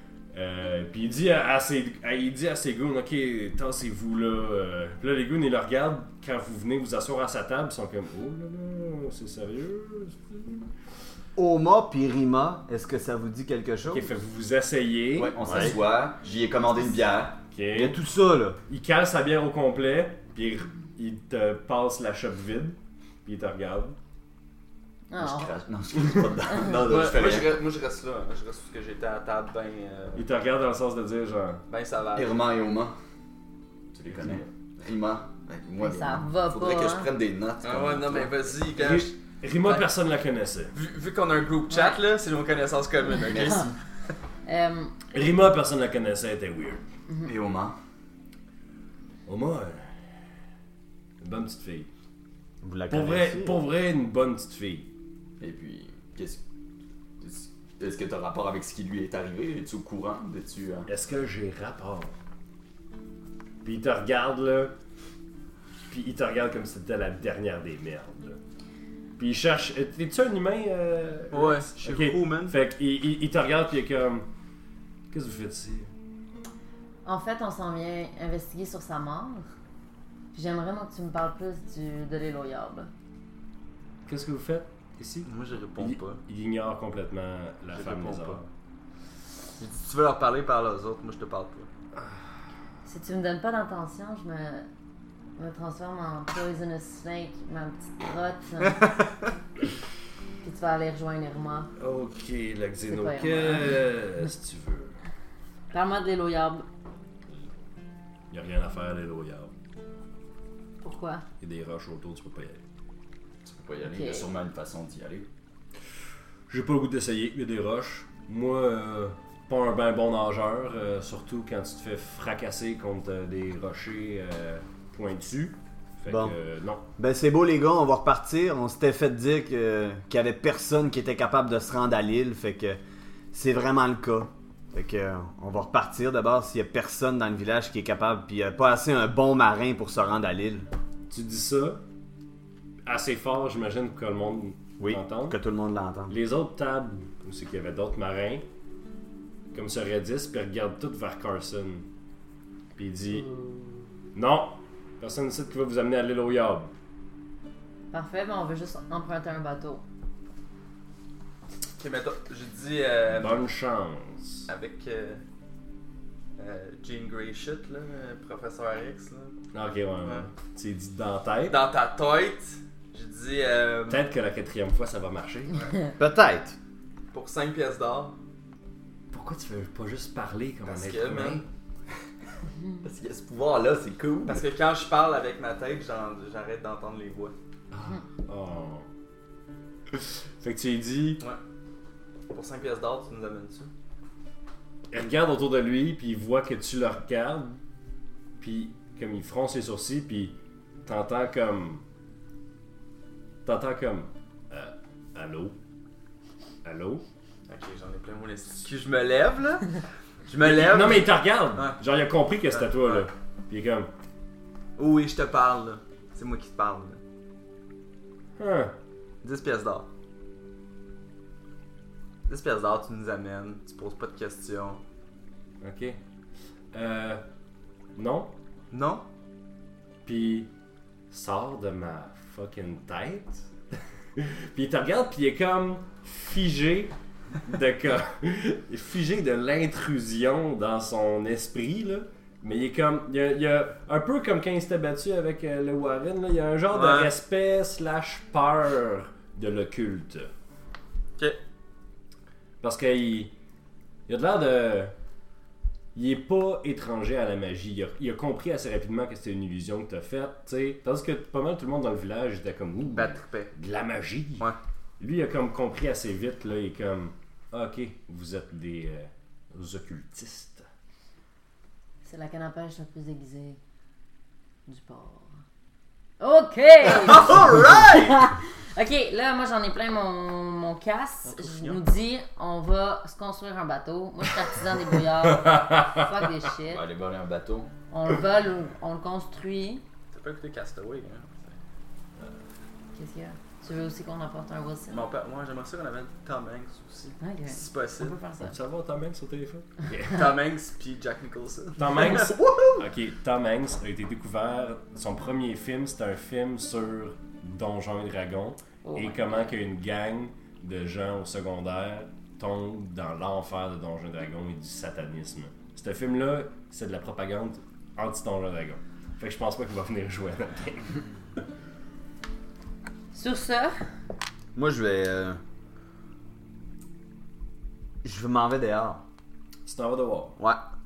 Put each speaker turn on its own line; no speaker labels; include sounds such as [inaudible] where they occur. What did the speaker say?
Euh, puis il dit à, à ses, à- il dit à ses goons, ok, tassez-vous là. euh. Puis là, les goons, ils le regardent quand vous venez vous asseoir à sa table, ils sont comme, oh là là, c'est sérieux. c'est-
Oma puis Rima, est-ce que ça vous dit quelque chose?
Ok, fait que vous vous essayez.
Ouais, on s'assoit. J'y ai commandé une bière.
Il y a
Ok.
tout ça, là.
Il cale sa bière au complet, puis il, il te passe la chope vide, puis il te regarde.
Ah,
Je
on-
crache. Non, je crache pas dedans. Non, non,
Moi,
je fais
moi,
rien.
je reste, moi, je reste là. hein. Je reste parce que j'étais à la table, ben, euh,
Il te regarde dans le sens de dire genre.
ben savage.
Irma et Oma. Tu les connais. Rima. Ben, moi,
Ça
Irma.
va
Faudrait
pas,
que je
hein.
prenne des notes.
Ah
comme
ouais, non,
toi.
mais vas-y, quand
Ri-
je-
Rima,
Ouais.
personne la connaissait.
vu, vu qu'on a un groupe chat, là, c'est nos connaissances communes, ok?
Merci.
euh,
Rima, personne la connaissait, elle était weird.
Et Oma.
Au moins, euh, une bonne petite fille.
Vous la
Pour
connaissez.
vrai, pour vrai, une bonne petite fille.
Et puis, qu'est-ce qu'est-ce- Est-ce que t'as rapport avec ce qui lui est arrivé? Es-tu au courant? Es-tu. euh,
Est-ce que j'ai rapport? Puis il te regarde là. Puis il te regarde comme si c'était la dernière des merdes. là. Puis il cherche. euh, T'es-tu un humain? euh,
Ouais, je suis
Ok.
fou, man.
Fait qu'il il, il te regarde puis il est comme. Qu'est-ce que vous faites ici?
en fait, on s'en vient investiguer sur sa mort. Puis j'aimerais moi que tu me parles plus du, de l'Elo Yarb.
Qu'est-ce que vous faites ici?
Moi, je réponds
Il,
pas.
il ignore complètement la
Je
femme
réponds
des
pas.
hommes.
J'ai dit, tu veux leur parler, parle aux autres. Moi, je te parle pas.
Si tu me donnes pas d'intention, je me, me transforme en poisonous snake, ma petite crotte. Puis tu vas aller rejoindre Irma.
Ok, la
C'est
Xeno,
pas
qu'est-ce que tu veux?
Parle-moi de l'Elo Yarb.
Il a rien à faire, les loyards.
Pourquoi?
Il y a des roches autour, tu peux pas y aller.
Tu peux pas y aller. Il y a
Ok.
sûrement une façon d'y aller.
J'ai pas le goût d'essayer, il y a des roches. Moi, euh, pas un ben bon nageur, euh, surtout quand tu te fais fracasser contre euh, des rochers euh, pointus. Fait
Bon.
que, euh, non.
Ben c'est beau les gars, on va repartir. On s'était fait dire que- qu'il y avait personne qui était capable de se rendre à l'île, fait que c'est vraiment le cas. Fait que, euh, on va repartir d'abord s'il y a personne dans le village qui est capable, puis euh, pas assez un bon marin pour se rendre à l'île.
Tu dis ça assez fort, j'imagine, pour que le monde
Oui,
t'entende.
que tout le monde l'entende.
Les autres tables, où c'est qu'il y avait d'autres marins, comme se raidissent, puis regardent tout vers Carson. Puis il dit
Hmm.
Non, personne ici qui va vous amener à l'île au Yob.
Parfait, ben on veut juste emprunter un bateau.
Ok, mettons, j'ai dit euh,
Bonne chance.
avec euh, euh, Jean Grey shit, là, euh, professeur X, là.
Ok, ouais, ouais.
euh, Ouais.
Tu l'as dit dans la tête.
Dans ta tête, j'ai dit euh,
Peut-être que la quatrième fois, ça va marcher.
Peut-être.
pour 5 pièces d'or.
Pourquoi tu veux pas juste parler comme
Parce
un
que,
être humain?
man,
Parce qu'il y a ce pouvoir-là, Oh, c'est cool.
parce que quand je parle avec ma tête, j'en- j'arrête d'entendre les voix.
Oh. Fait que tu lui dis,
Pour 5 pièces d'or, tu nous amènes ça.
il regarde autour de lui, puis il voit que tu le regardes, puis comme il fronce les sourcils, puis t'entends comme. T'entends comme. Euh, allô? Allô?
Ok, j'en ai plein mon estime. Je me lève, [laughs] là. Je me lève.
Non, mais il te regarde!
Ouais.
Genre, il a compris que c'était
Ouais,
toi, là.
ouais.
Puis il est comme.
Oh oui, je te parle, là. C'est moi qui te parle, là.
Hein,
10 pièces d'or. 10 pièces d'or, tu nous amènes, tu poses pas de questions.
ok. Euh. Non?
Non?
puis sort de ma fucking tête. [laughs] puis il te regarde, puis il est comme figé de co- [laughs] figé de l'intrusion dans son esprit là. Mais il est comme il y a, il y a- un peu comme quand il s'était battu avec euh, le Warren là, il y a un genre
Ouais.
de respect slash peur de l'occulte.
Ok.
Parce qu'il il a de l'air de il est pas étranger à la magie. Il a, il a compris assez rapidement que c'était une illusion que t'as faite, tu sais. Tandis que pas mal tout le monde dans le village était comme ouh,
Batripé.
de la magie.
Ouais.
Lui, il a comme compris assez vite là, il est comme Ah, ok, vous êtes des euh, occultistes.
C'est la canne à pêche la plus aiguisée du port. Ok! [laughs] ok, là, moi j'en ai plein mon, mon casse. Je nous dis, on va se construire un bateau. Moi je suis artisan des brouillards. Fuck des
On
shit.
va aller voler un bateau.
On le vole ou on le construit.
T'as pas écouté Castaway, hein?
Qu'est-ce qu'il y a? Tu veux aussi qu'on apporte un Wilson?
Mon père, moi j'aimerais ça qu'on amène Tom Hanks aussi.
Ok.
Si
On [laughs]
possible.
peut faire ça.
Ça va, Tom Hanks au téléphone?
Tom Hanks pis Jack Nicholson.
[laughs]
Tom Hanks. ok, Tom Hanks a été découvert. Son premier film, c'était un film sur Donjons et Dragons
Oh
et
my
comment qu'une gang de gens au secondaire tombe dans l'enfer de Donjons et Dragons et du satanisme. Ce film-là, c'est de la propagande anti-Donjons et Dragons. Fait que je pense pas qu'il va venir jouer à la game.
Sur ça,
Moi, je vais. euh, Je m'en vais dehors.
Tu t'en vas dehors.
Ouais.